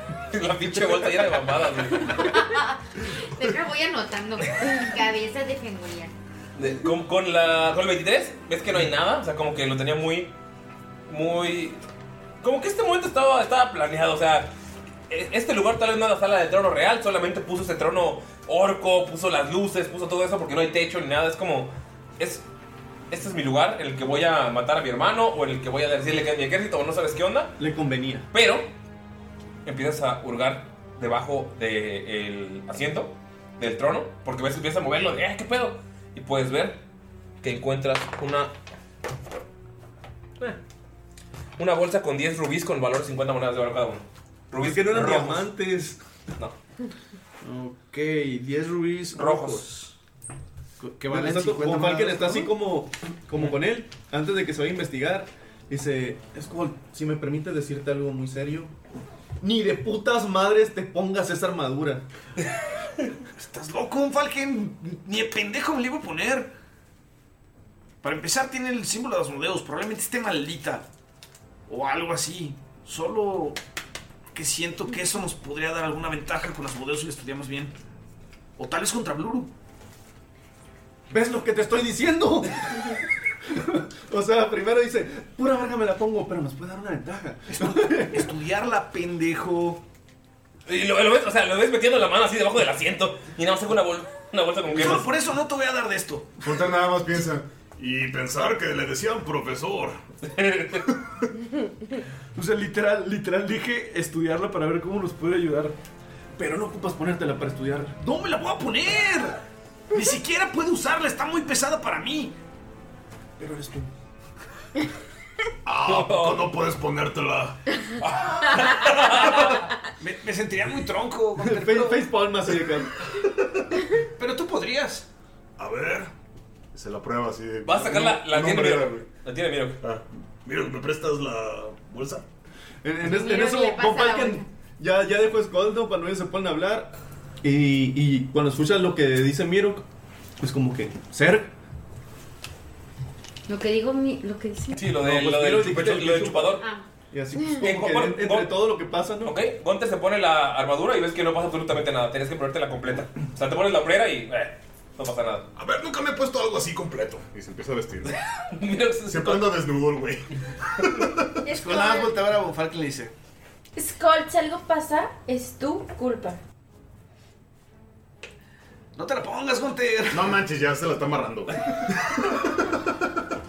la pinche vuelta llena de mamadas, güey. Deja, voy anotando. Cabeza de pingüina. De- con, con la, con el 23 ves que no hay nada, o sea, como que lo tenía muy. Muy. Como que este momento estaba, estaba planeado, o sea. e- Este lugar tal vez no era la sala del trono real, solamente puso ese trono orco, puso las luces, puso todo eso porque no hay techo ni nada, es como. Es, este es mi lugar en el que voy a matar a mi hermano o en el que voy a decirle que es mi ejército o no sabes qué onda. Le convenía. Pero empiezas a hurgar debajo del asiento del trono porque ves que empieza a moverlo. de, ¡Eh, qué pedo! Y puedes ver que encuentras una. eh, Una bolsa con 10 rubíes con valor 50 monedas de oro cada uno. Rubíes que no eran rojos. diamantes. No. Ok, 10 rubíes rojos. Que valen Mientras tanto, 50 Von Falken monedas. está así como, como con él, antes de que se vaya a investigar. Dice, Skull, si me permites decirte algo muy serio, ni de putas madres te pongas esa armadura. Estás loco, un Falken. Ni de pendejo me le iba a poner. Para empezar, tiene el símbolo de Asmodeus. Probablemente esté maldita. O algo así. Solo que siento que eso nos podría dar alguna ventaja con Asmodeus si lo estudiamos bien. O tal vez contra Bluru. ¿Ves lo que te estoy diciendo? o sea, primero dice, pura verga me la pongo, pero nos puede dar una ventaja. Estudiarla, pendejo. Y lo, lo ves, o sea, lo ves metiendo la mano así debajo del asiento y nada más saca una, bol- una bolsa con gemas. Solo por eso no te voy a dar de esto. Gunter nada más piensa. Y pensar que le decían profesor. O sea, literal, literal dije E, estudiarla para ver cómo nos puede ayudar. Pero no ocupas ponértela para estudiarla. ¡No me la voy a poner! Ni siquiera puedo usarla, está muy pesada para mí. Pero eres tú. Ah, ¿a poco no puedes ponértela. Me, me sentiría muy tronco. Gunter, Face, face palm así acá. Pero tú podrías. A ver. Se la prueba así. de- Vas a sacar la- la No, tiene hombre, Miro. güey. La tiene Miro. Miro, Ah, ¿me prestas la bolsa? En, en es- en Miro, eso, le pasa Von la Falken ya, ya dejó Skull, ¿no? Para no se ponen a hablar. Y, y cuando escuchas lo que dice Miro, pues como que, ser. Lo que digo, mi- Ah, lo que dice. Sí, lo del, No, pues lo del Miro chupa- dijiste lo del que chupador. Y así, pues, como que en- entre todo lo que pasa, ¿no? Ok, Gunter se pone la armadura y ves que no pasa absolutamente nada. Tienes que ponerte la completa. O sea, te pones la hombrera y eh, no pasa nada. A ver, nunca me he puesto algo así completo. Y se empieza a vestir. Siempre anda desnudo el güey. Con nada más voltea a ver a Von Falken y le dice: Skull, si algo pasa, es tu culpa. No te la pongas, Gunter. No manches, ya se la está amarrando. güey.